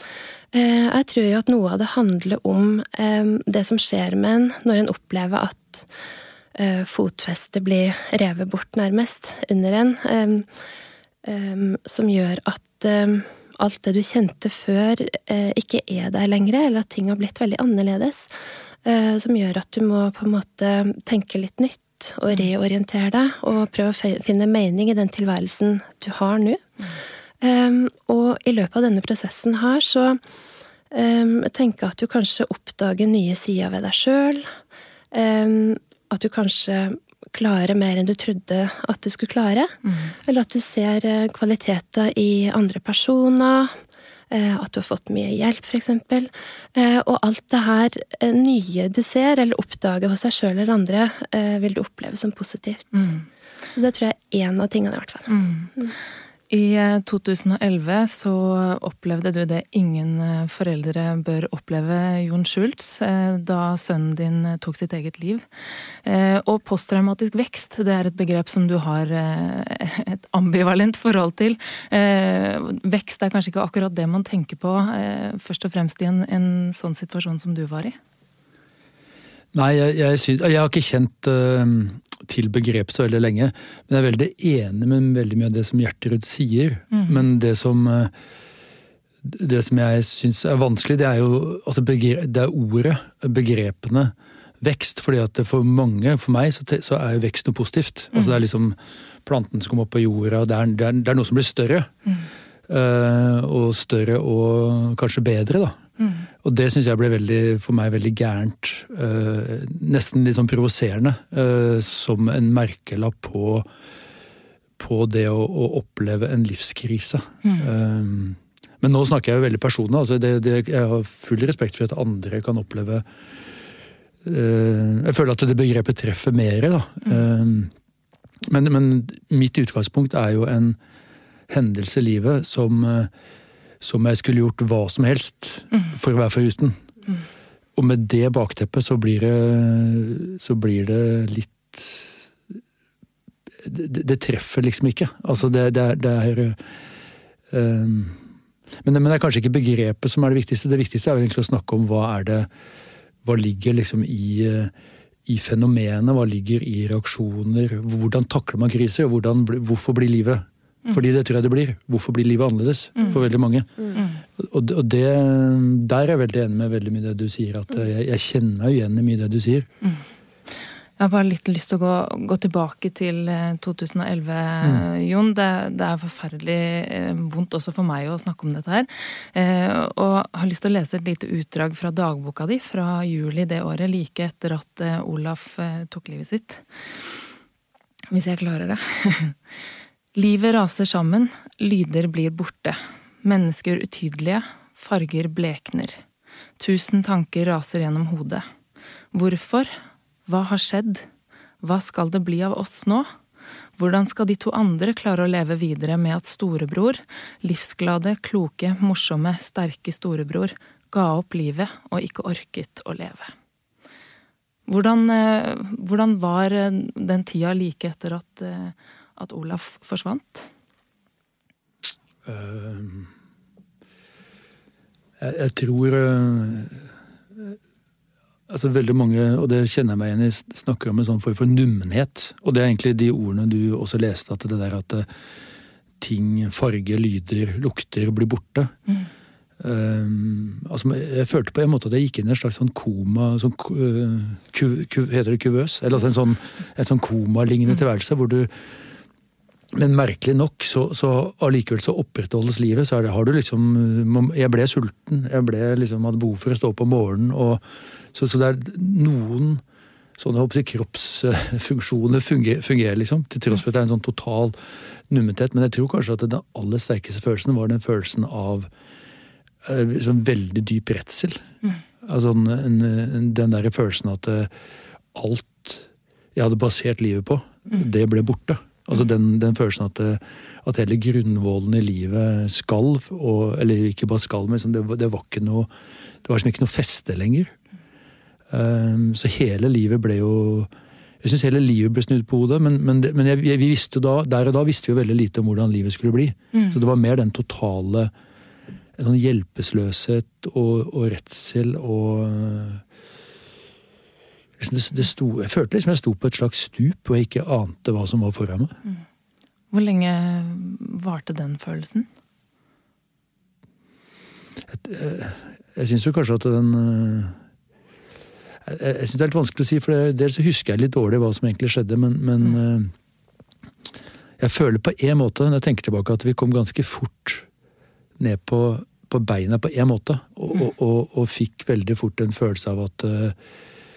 Jeg tror jo at noe av det handler om det som skjer med en når en opplever at fotfestet blir revet bort, nærmest, under en. Som gjør at alt det du kjente før, uh, ikke er der lenger, eller at ting har blitt veldig annerledes. Uh, som gjør at du må på en måte tenke litt nytt og reorientere deg, og prøve å finne mening i den tilværelsen du har nå. Og i løpet av denne prosessen her så tenker jeg at du kanskje oppdager nye sider ved deg sjøl. At du kanskje klarer mer enn du trodde at du skulle klare. Mm. Eller at du ser eh, kvaliteter i andre personer. Eh, at du har fått mye hjelp, f.eks. Eh, og alt det her nye du ser eller oppdager hos deg sjøl eller andre, vil du oppleve som positivt. Mm. Så det tror jeg er én av tingene, i hvert fall. Mm. I 2011 eh, så opplevde du det ingen eh, foreldre bør oppleve, Jon Schultz, eh, da sønnen din tok sitt eget liv. Og posttraumatisk vekst, det er et begrep som du har et ambivalent forhold til. Vekst er kanskje ikke akkurat det man tenker på, først og fremst i en, en sånn situasjon som du var i? Nei, jeg, jeg, synes, jeg har ikke kjent til begrepet så veldig lenge. Men jeg er veldig enig med veldig mye av det som Gjertrud sier. Mm. Men det som, eh, det som jeg syns er vanskelig, det er jo altså begre, det er ordet, begrepene, vekst. fordi at for mange, for meg, så, så er jo vekst noe positivt. Mm. Altså Det er liksom planten som kommer opp på jorda, det er, det er, det er noe som blir større. Mm. Uh, og større og kanskje bedre, da. Mm. Og det syns jeg ble veldig, for meg veldig gærent. Uh, nesten litt sånn provoserende. Uh, som en merkelapp på, på det å, å, oppleve en livskrise. Mm. Uh, men nå snakker jeg jo veldig personlig. Altså det, det, jeg har full respekt for at andre kan oppleve Jeg føler at det begrepet treffer mer, da. Mm. Men, men, mitt utgangspunkt er jo en hendelse i livet som som jeg skulle gjort hva som helst for å være foruten. Mm. Og med det bakteppet så blir det, så blir det litt det, det, treffer liksom ikke. Altså det, det er, det er um, men, men, det er kanskje ikke begrepet som er det viktigste. Det viktigste er egentlig å snakke om hva er det Hva ligger liksom i, i fenomenet, hva ligger i reaksjoner? Hvordan takler man kriser? hvordan, Hvorfor blir livet Mm. Fordi det tror jeg det blir. Hvorfor blir livet annerledes mm. for veldig mange? Mm. Og, og det, der er jeg veldig enig med veldig mye det du sier. At jeg, jeg kjenner meg igjen i mye det du sier. Jeg har bare litt lyst til å gå, gå tilbake til 2011, mm. Jon. Det, det, er forferdelig eh, vondt også for meg å snakke om dette her. Eh, og har lyst til å lese et lite utdrag fra dagboka di fra juli det året, like etter at eh, Olaf eh, tok livet sitt. Hvis jeg klarer det. Livet raser sammen, lyder blir borte. Mennesker utydelige, farger blekner. Tusen tanker raser gjennom hodet. Hvorfor? Hva har skjedd? Hva skal det bli av oss nå? Hvordan skal de to andre klare å leve videre med at storebror, livsglade, kloke, morsomme, sterke storebror, ga opp livet og ikke orket å leve? Hvordan, eh, hvordan var eh, den tida like etter at, eh, at Olaf forsvant? Uh, jeg, jeg, tror uh, altså veldig mange, og det kjenner jeg meg igjen i, snakker om en sånn form for nummenhet. Og det er egentlig de ordene du også leste, at det der at uh, ting, farge, lyder, lukter blir borte. Mm. Um, altså, jeg følte på en måte at jeg gikk inn i en slags sånn koma sånn, uh, ku, ku, Heter det kuvøs? Eller altså en sånn, en sånn komalignende tilværelse hvor du men merkelig nok, så, så allikevel så opprettholdes livet. Så det, har du liksom Jeg ble sulten. Jeg ble liksom, hadde behov for å stå opp om morgenen. Og, så, så, det er noen sånne jeg, kroppsfunksjoner fungerer, fungerer, liksom. Til tross for at det er en sånn total nummenhet. Men jeg tror kanskje at den aller sterkeste følelsen var den følelsen av sånn veldig dyp redsel. Mm. Altså en, en, den der følelsen at uh, alt jeg hadde basert livet på, mm. det ble borte. Altså den, den følelsen at, at, hele grunnvollen i livet skalv. og, eller ikke bare skalv, men liksom det, det, var ikke noe Det var liksom ikke noe feste lenger. Um, så hele livet ble jo Jeg syns hele livet ble snudd på hodet, men, men, det, men jeg, vi visste da, der og da visste vi jo veldig lite om hvordan livet skulle bli. Mm. Så det var mer den totale en sånn hjelpeløshet og, og redsel og Liksom det, det sto, jeg følte liksom jeg sto på et slags stup og jeg ikke ante hva som var foran meg. Mm. Hvor lenge varte den følelsen? Jeg, jeg, jeg syns jo kanskje at den eh, Jeg, jeg syns det er litt vanskelig å si, for dels husker jeg litt dårlig hva som egentlig skjedde, men, men mm. Eh, jeg føler på en måte, når jeg tenker tilbake, at vi kom ganske fort ned på, på beina på en måte. Og, mm. og, og, og, fikk veldig fort en følelse av at Uh,